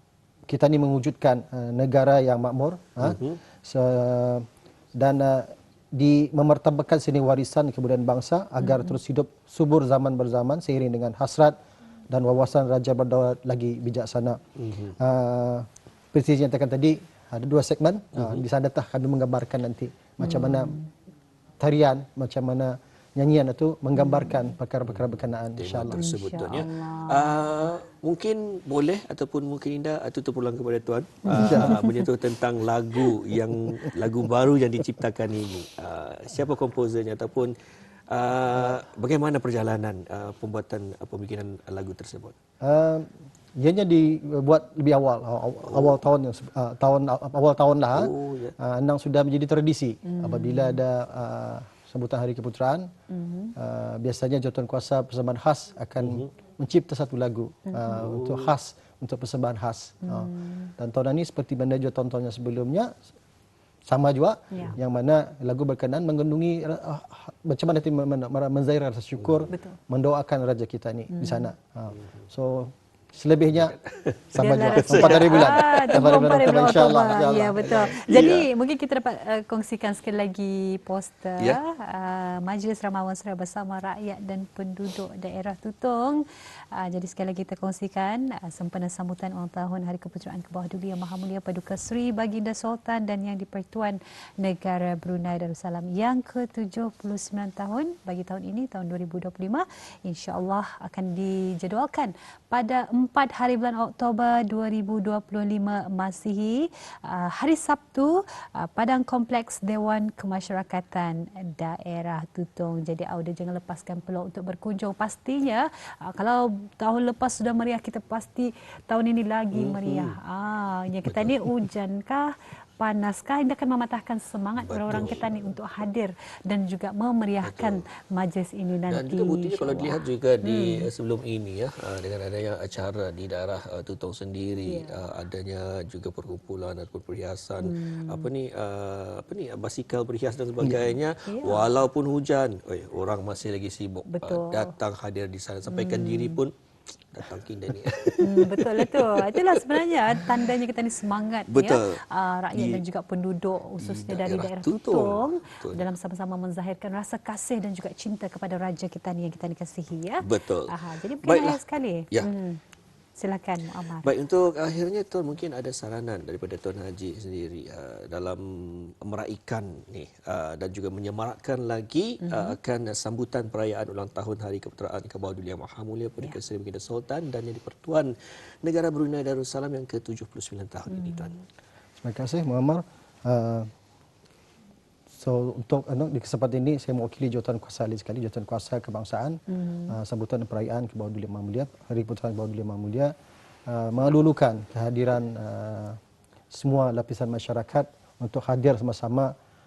kita ni mewujudkan uh, negara yang makmur uh, so, dan uh, di memertabakan seni warisan kebudayaan bangsa agar terus hidup subur zaman berzaman seiring dengan hasrat dan wawasan raja berdaulat lagi bijaksana. Uh, seperti yang nyatakan tadi ada dua segmen. Uh, di sana dah kami menggambarkan nanti macam mana tarian macam mana nyanyian itu menggambarkan perkara-perkara berkenaan insyaallah. tersebut tuan ya. Uh, mungkin boleh ataupun mungkin indah uh, tutup peluang kepada tuan uh, menyentuh tentang lagu yang lagu baru yang diciptakan ini. Uh, siapa komposernya ataupun uh, bagaimana perjalanan uh, pembuatan uh, pembikinan lagu tersebut? Uh, ianya dibuat lebih awal awal, awal tahun yang uh, tahun awal tahun lah. Oh, ya. Uh, Endang sudah menjadi tradisi apabila ada uh, sambutan hari keputeraan uh, biasanya jawatan kuasa persembahan khas akan mencipta satu lagu uh, untuk khas untuk persembahan khas. Uh, dan tahun ini seperti mana juga tahun-tahun yang sebelumnya sama juga Ya. yang mana lagu berkenaan mengandungi uh, macam mana nanti men- men- menzairkan rasa syukur Betul. mendoakan raja kita ni di sana. Ha. So selebihnya sampai rahsia. empat hari bulan. Ah, Empat hari bulan Oktober, insyaallah. Ya betul. Jadi mungkin kita dapat uh, kongsikan sekali lagi poster Ya. uh, Majlis Ramawan Surau bersama rakyat dan penduduk daerah Tutong. Uh, jadi sekali lagi kita kongsikan uh, sempena sambutan ulang tahun Hari Keputeraan ke bawah Duli Yang Maha Mulia Paduka Seri Baginda Sultan dan yang di-Pertuan Negara Brunei Darussalam yang ke-79 tahun bagi tahun ini tahun 2025 insya-Allah akan dijadualkan pada 4 hari bulan Oktober 2025 Masihi uh, hari Sabtu uh, Padang Kompleks Dewan Kemasyarakatan Daerah Tutong. Jadi audio jangan lepaskan peluang untuk berkunjung. Pastinya uh, kalau tahun lepas sudah meriah kita pasti tahun ini lagi meriah. Ah, ya kita ni hujankah panaskah ini akan mematahkan semangat orang-orang kita ni untuk hadir dan juga memeriahkan majlis ini nanti. Dan juga buktinya kalau dilihat juga di hmm. sebelum ini ya uh, dengan adanya acara di daerah uh, Tutong sendiri Ya. uh, adanya juga perkumpulan ataupun perhiasan apa ni uh, apa ni basikal berhias dan sebagainya Ya. walaupun hujan oi orang masih lagi sibuk Betul. uh, datang hadir di sana sampaikan diri pun datang kita ni Hmm, betul lah tu. Itulah sebenarnya tandanya kita ni semangat Betul. ya. Uh, rakyat Di- dan juga penduduk khususnya dari daerah daerah Tutong. Tutong Betul. dalam sama-sama menzahirkan rasa kasih dan juga cinta kepada raja kita ni yang kita ni kasihi ya. Betul. Aha, jadi ayat sekali. Ya. Hmm. Silakan Muammar. Baik untuk akhirnya Tuan mungkin ada saranan daripada Tuan Haji sendiri uh, dalam meraikan ni uh, dan juga menyemarakkan lagi Mhm. uh, akan sambutan perayaan ulang tahun Hari Keputeraan ke bawah Duli Yang Maha Mulia Ya. Paduka Seri Baginda Sultan dan yang di-Pertuan Negara Brunei Darussalam yang ke-79 tahun ini Tuan. Terima kasih Muammar. Uh, so untuk anu, di kesempatan ini saya mewakili jawatan kuasa sekali jawatan kuasa kebangsaan mm. uh, sambutan perayaan ke bawah Duli Maha Mulia Hari Putera ke bawah Duli Maha Mulia uh, melulukan kehadiran uh, semua lapisan masyarakat untuk hadir sama-sama